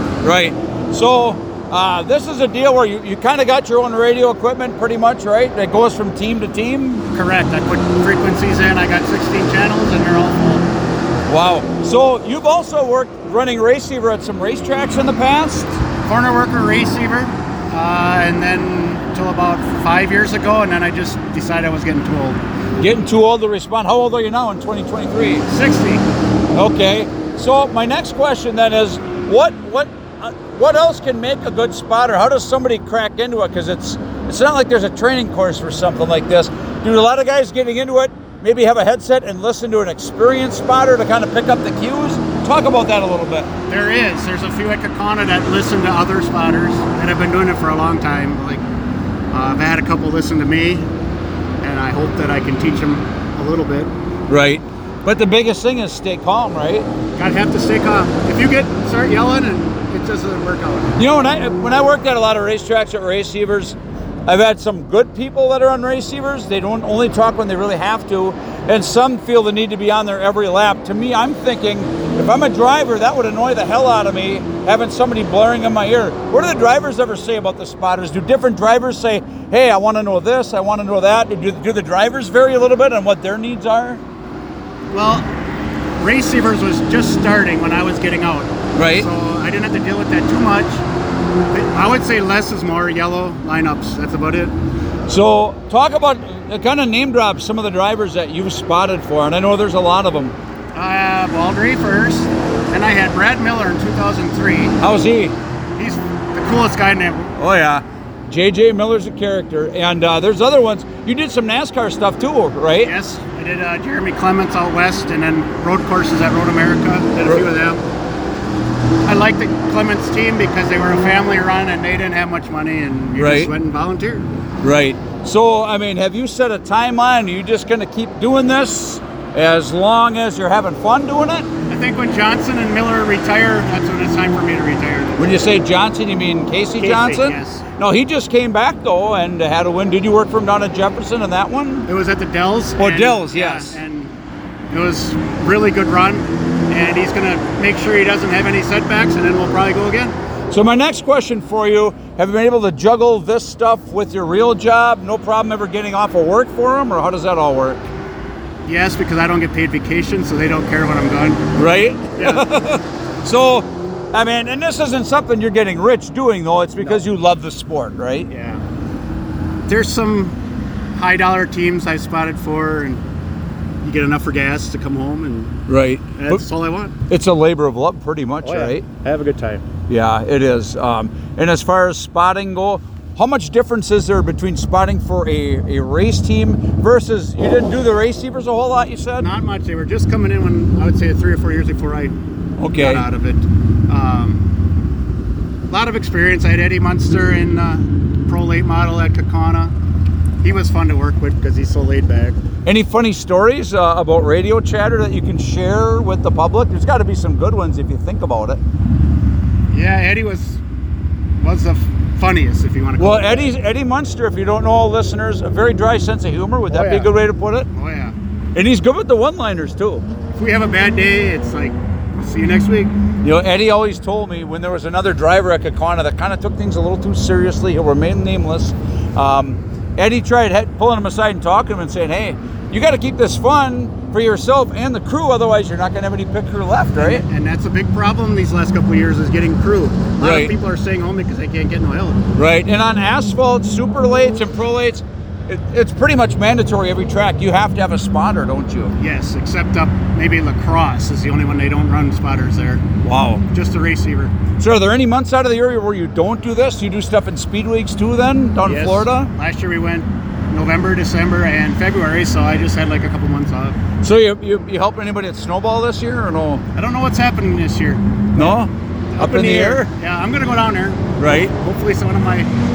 Right. So uh, this is a deal where you, you kind of got your own radio equipment, pretty much, right? That goes from team to team. Correct. I put frequencies in. I got 16 channels, and they're all full. Wow. So you've also worked running receiver at some racetracks in the past. Corner worker, receiver, uh, and then till about five years ago, and then I just decided I was getting too old. Getting too old to respond. How old are you now in 2023? 60. Okay. So my next question then is, what what uh, what else can make a good spotter? How does somebody crack into it? Because it's it's not like there's a training course for something like this. Do a lot of guys getting into it maybe have a headset and listen to an experienced spotter to kind of pick up the cues? Talk about that a little bit. There is. There's a few at Kakana that listen to other spotters that have been doing it for a long time. Like uh, I've had a couple listen to me, and I hope that I can teach them a little bit. Right. But the biggest thing is stay calm, right? Gotta have to stay calm. If you get start yelling, and it just doesn't work out. You know, when I when I worked at a lot of racetracks at receivers, I've had some good people that are on receivers. They don't only talk when they really have to, and some feel the need to be on there every lap. To me, I'm thinking if I'm a driver, that would annoy the hell out of me having somebody blaring in my ear. What do the drivers ever say about the spotters? Do different drivers say, "Hey, I want to know this, I want to know that"? Do, do the drivers vary a little bit on what their needs are? Well, receivers was just starting when I was getting out. Right. So I didn't have to deal with that too much. I would say less is more. Yellow lineups. That's about it. So, talk about kind of name drop some of the drivers that you've spotted for, and I know there's a lot of them. Uh, Baldry first, and I had Brad Miller in 2003. How's he? He's the coolest guy in the Oh yeah, JJ Miller's a character, and uh, there's other ones. You did some NASCAR stuff too, right? Yes, I did uh, Jeremy Clements out west, and then road courses at Road America. Did a few of them. I liked the Clements team because they were a family run and they didn't have much money, and you Right. just went and volunteered. Right. So I mean, have you set a timeline? Are you just gonna keep doing this as long as you're having fun doing it? I think when Johnson and Miller retire, that's when it's time for me to retire. When you say Johnson, you mean Casey, Casey, Johnson? yes. No, he just came back though and had a win. Did you work for him down at Jefferson in that one? It was at the Dells. Oh, and- Dells, yeah, yes. And it was really good run, and he's gonna make sure he doesn't have any setbacks, and then we'll probably go again. So my next question for you: Have you been able to juggle this stuff with your real job? No problem ever getting off of work for him, or how does that all work? Yes, because I don't get paid vacation, so they don't care when I'm gone. Right. Yeah. So, I mean, and this isn't something you're getting rich doing though. It's because you love the sport, right? Yeah. There's some high dollar teams I spotted for, and you get enough for gas to come home, and Right. that's all I want. It's a labor of love, pretty much, right? Oh, Have a good time. Yeah, it is. Um, and as far as spotting go, how much difference is there between spotting for a, a race team versus you didn't do the race keepers a whole lot? You said Not much. They were just coming in when I would say three or four years before I okay. got out of it. Um, a lot of experience. I had Eddie Munster in uh, pro late model at Kakana. He was fun to work with because he's so laid back. Any funny stories uh, about radio chatter that you can share with the public? There's got to be some good ones if you think about it. Yeah, Eddie was was the f- funniest, if you want to. Well, call it. Eddie's Eddie Munster, if you don't know all listeners, a very dry sense of humor. Would that Oh, be a yeah. good way to put it? Oh yeah. And he's good with the one-liners too. If we have a bad day, it's like see you next week. You know, Eddie always told me when there was another driver at Kakana that kind of took things a little too seriously. He'll remain nameless. Um, Eddie tried he- pulling him aside and talking to him and saying, "Hey, you got to keep this fun for yourself and the crew, otherwise you're not going to have any pit crew left, right?" And that's a big problem these last couple of years is getting crew. A lot Right. of people are staying home because they can't get no help. Right. And on asphalt, super lates and pro lates, it, it's pretty much mandatory every track. You have to have a spotter, don't you? Yes, except up maybe lacrosse is the only one they don't run spotters there. Wow. Just a receiver. So, are there any months out of the year where you don't do this? You do stuff in speed weeks too, then down in Yes. Florida. Last year we went November, December, and February, so I just had like a couple months off. So, you, you you help anybody at snowball this year or no? I don't know what's happening this year. No. Up, in, the air. Yeah, I'm gonna go down there. Right. Hopefully, some of my